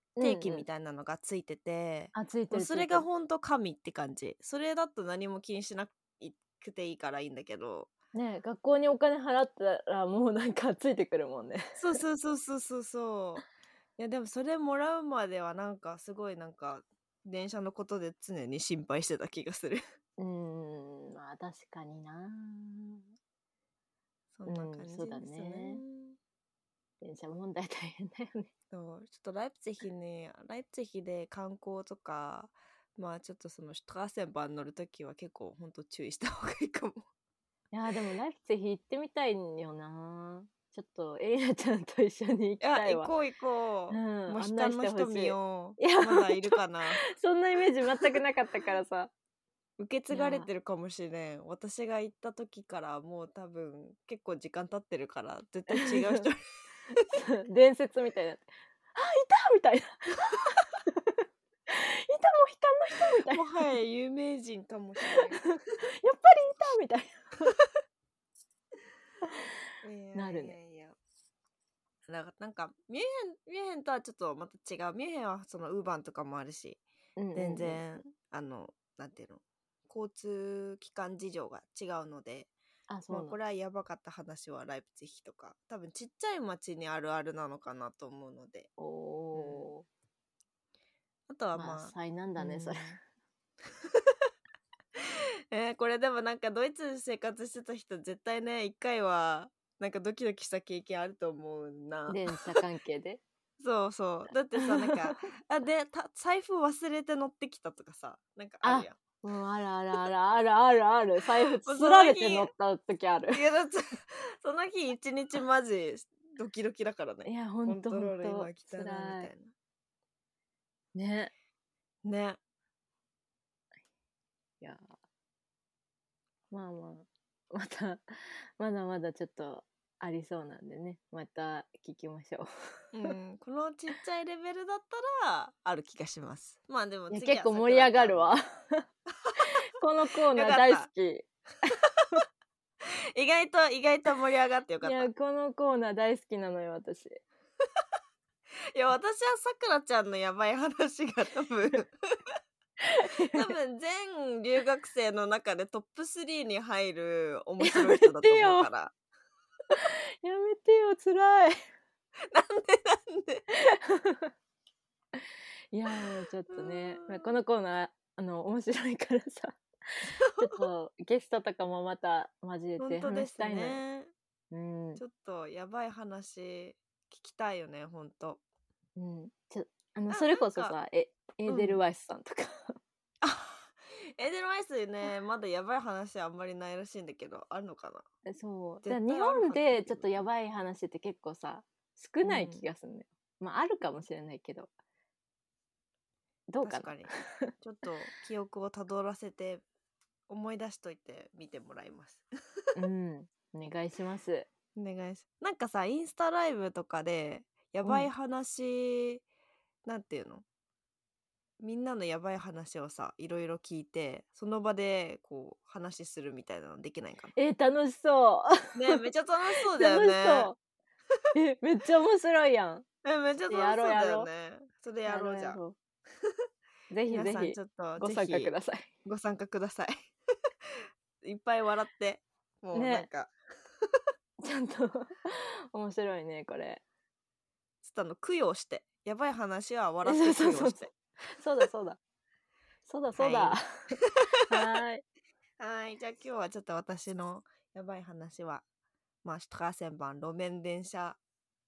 定期みいたいなのがついてて、な、あついてもうるそついれてがる本当神って感じそれだと何も気にしなくていいからいいんだけどねえ学校にお金払ったらもうなんかついてくるもんねそうそうそうそうそうそういやでもそれもらうまではなんかすごいなんか電車のことで常に心配してた気がするうーん、まあ確かになそんなうん感じですそうだね電車問題大変だよね。そうちょっとライプツィヒにライプツィヒで観光とかまあちょっとそのシュトラッセンバーに乗るときは結構ほんと注意した方がいい かもいやーでもライプツィヒ行ってみたいんよなちょっとエリナちゃんと一緒に行きいやたいわ行こう行こう、うんもう案下内しのて人ほしい見よ いやうまだいるかなそんなイメージ全くなかったからさ 受け継がれてるかもしれん私が行った時からもう多分結構時間経ってるから絶対違う 人伝説みたいになってあいたみたいな いたもうひかの人みたいな もはや有名人かもしれないやっぱりいたみたいな なるいやねいやいやなんかなんかミュンヘンミュンヘンとはちょっとまた違うミュンヘンはそのウーバンとかもあるし、うんうんうん全然あのなんていうの交通機関事情が違うのであそうまあ、なんこれはやばかった話はライプツィヒとか多分ちっちゃい町にあるあるなのかなと思うのでおおあとー、はまあ、まあ災難だね、それうん えーこれでもなんかドイツで生活してた人絶対ね一回はなんかドキドキした経験あると思うな電車関係でそうそうだってさなん かあでた財布忘れて乗ってきたとかさなんかあるやんもうあるあるあるあるあるあ る財布その日つられて乗った時あ るいやだってその日一日マジドキドキだからいねやコほんンとトほローんル今と来たなつみらたいいねなねいやーまあまあ またまだまだちょっとありそうなんでねまた聞きましょうん、 このちっちゃいレベルだったらある気がしますまあでもういや次は結構盛り上がるわ桜ち このコーナよかーった大好きゃん意外と意外と盛り上がってよかっいたやこのコーナー大好きなのよ私いや私はさくらちゃんのやばい話が多分 多分全留学生の中でトップ3に入る面白い人だと思うからやめてよつらいなん でいやもうちょっとねまあこのコーナーあの面白 いからさちょっとゲストとかもまた交えて本当で話しすたいのよ、ねうんちょっとやばい話聞きたいよね本当うんちょあのあそれこそなんかさえエーデルワイスさんとか、エーデルワイス ねまだやばい話あんまりないらしいんだけどあるのかなそう。絶だから対日あるは本ずだけでどちょっとやばい話って結構さ、少なういん気がするのよ。まあ、あるかもしれないけど。どうかな確か にちょっと記憶をたどらせて思い出しといて見てもらいますうん。お願いします。お願いしなんかさインスタライブとかでやばい話、なんていうのみんなのやばい話をさいろいろ聞いてその場でこう話するみたいなのできないかえー楽しそう。なねえめっちゃ楽しそうだよ楽しねそう。え、めっちゃ面白いやん。えめっちゃ楽しそうやろうだやろようねそれやろうじゃんろうぜひ皆ぜさんひちょっとごぜ参加ひください。ご参加ください いっぱい笑ってもうねなんか、ちゃんと面白いねこれ。ちょっとあの供養してやばい話は笑 って供養してそうそうそうそうだそうだ。そうだそうだ。はは ーい。はいじゃあ今日はちょっと私のやばい話はまあシュトラーセンバン路面電車